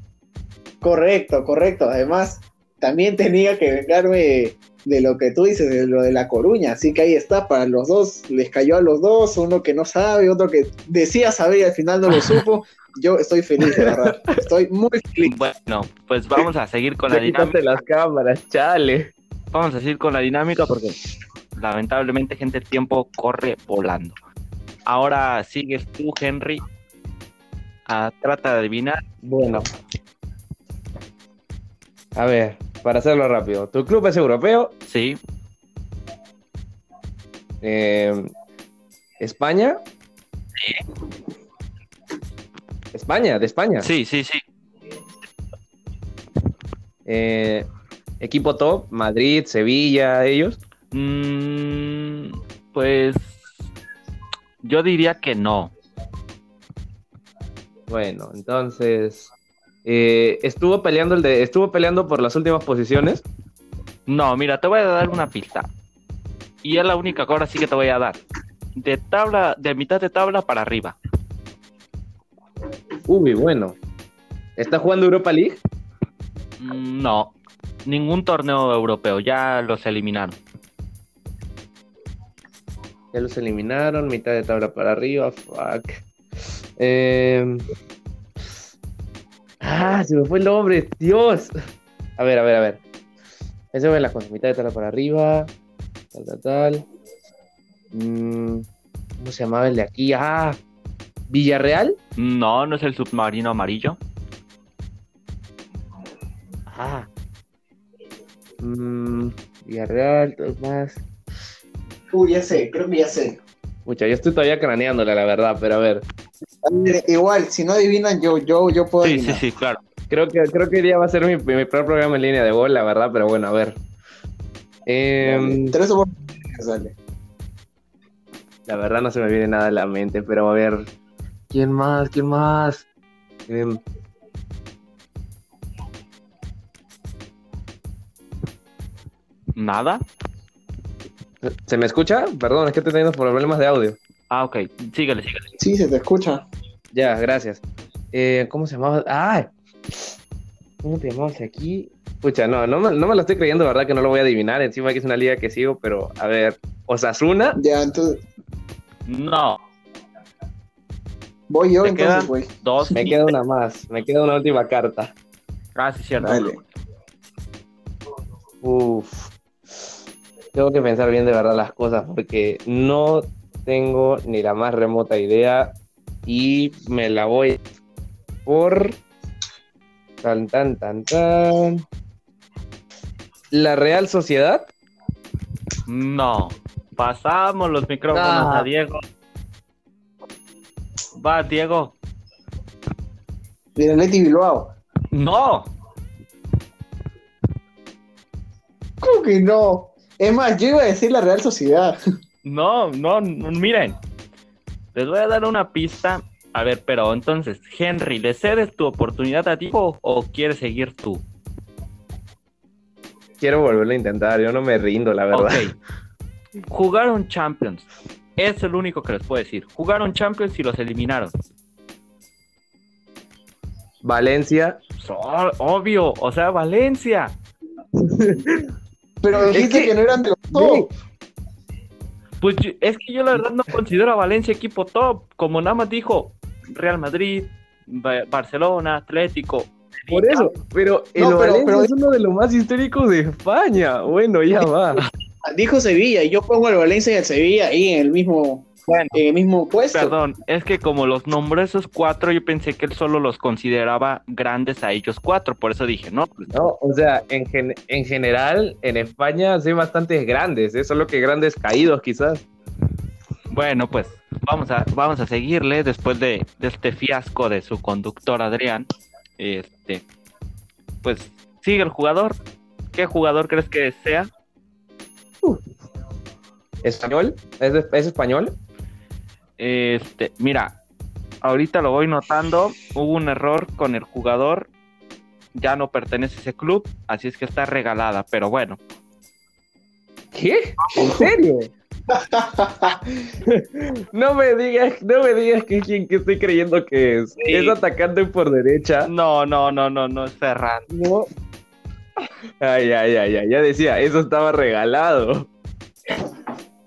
Correcto, correcto. Además, también tenía que vengarme de lo que tú dices, de lo de La Coruña. Así que ahí está, para los dos, les cayó a los dos, uno que no sabe, otro que decía saber y al final no lo supo. Yo estoy feliz, de verdad. Estoy muy feliz. Bueno, pues vamos a seguir con la dinámica. las cámaras, chale. Vamos a seguir con la dinámica porque lamentablemente, gente, el tiempo corre volando. Ahora sigues tú, Henry. Ah, trata de adivinar. Bueno. A ver, para hacerlo rápido. Tu club es europeo, Sí, eh, España. España, de España. sí, sí, sí. Eh, equipo top, Madrid, Sevilla, ellos. Mm, pues yo diría que no. Bueno, entonces eh, estuvo peleando el de, estuvo peleando por las últimas posiciones. No, mira, te voy a dar una pista. Y es la única que ahora sí que te voy a dar. De tabla, de mitad de tabla para arriba. Uy, bueno. ¿Está jugando Europa League? Mm, No, ningún torneo europeo, ya los eliminaron. Ya los eliminaron, mitad de tabla para arriba, fuck. Eh, Ah, se me fue el nombre, Dios. A ver, a ver, a ver. Eso es la cosa, mitad de tabla para arriba, tal, tal, tal. Mm, ¿Cómo se llamaba el de aquí? Ah, Villarreal. No, no es el submarino amarillo. Ah. Mm, Villarreal, dos más. Uy, ya sé, creo que ya sé. Pucha, yo estoy todavía craneándola, la verdad, pero a ver. Ver, Igual, si no adivinan, yo, yo, yo puedo Sí, sí, adivinar. sí, claro. Creo que, creo que hoy día va a ser mi, mi primer programa en línea de gol, la verdad, pero bueno, a ver. Em, Tres oportunidades, sale. la verdad no se me viene nada a la mente, pero a ver. ¿Quién más? ¿Quién más? Em, ¿Nada? ¿Se me escucha? Perdón, es que estoy teniendo problemas de audio. Ah, ok. Síguele, síguele. Sí, se te escucha. Ya, gracias. Eh, ¿Cómo se llamaba? ¡Ah! ¿Cómo te llamabas aquí? Pucha, no, no me, no me lo estoy creyendo, ¿verdad? Que no lo voy a adivinar. Encima que es una liga que sigo, pero a ver. Osasuna. Ya, entonces, No, voy yo ¿Te entonces, güey. dos. Me queda una más. Me queda una última carta. Ah, sí, cierto. Dale. Uf. Tengo que pensar bien de verdad las cosas porque no tengo ni la más remota idea y me la voy por tan tan tan tan la Real Sociedad. No. Pasamos los micrófonos Ah. a Diego. Va, Diego. Mira, Leti Bilbao. No. ¿Cómo que no? Es más, yo iba a decir la Real Sociedad. No, no, miren. Les voy a dar una pista. A ver, pero entonces, Henry, ¿le cedes tu oportunidad a ti o, o quieres seguir tú? Quiero volverlo a intentar, yo no me rindo, la verdad. Jugaron Champions. Es el único que les puedo decir. Jugaron Champions y los eliminaron. Valencia. So- obvio, o sea, Valencia. Pero Es dijiste que- que, no eran de los top. Pues es que yo la verdad no considero a Valencia equipo top. Como nada más dijo Real Madrid, Ba- Barcelona, Atlético. Por eso, pero el No, pero- Valencia pero- es uno de los más históricos de España. Bueno, ya va. Dijo Sevilla y yo pongo al Valencia y al Sevilla ahí en el mismo, Bueno, en el mismo puesto. Perdón, es que como los nombró esos cuatro, yo pensé que él solo los consideraba grandes a ellos cuatro, por eso dije, no, pues, No, o sea, en, gen- en general, en España sí hay bastantes grandes, ¿eh? solo que grandes caídos quizás. bueno, pues vamos a, vamos a seguirle después de, de este fiasco de su conductor Adrián. Este, pues sigue el jugador. ¿Qué jugador crees que sea? ¿Español? ¿Es, es español? Este, mira, ahorita lo voy notando, hubo un error con el jugador, ya no pertenece a ese club, así es que está regalada, pero bueno, ¿Qué? ¿En serio? no me digas, no me digas que es quien que estoy creyendo que es. Sí. Es atacante por derecha. no, no, no, no, no es Ferran. No. Ay, ay, ay, ay, ya decía, eso estaba regalado.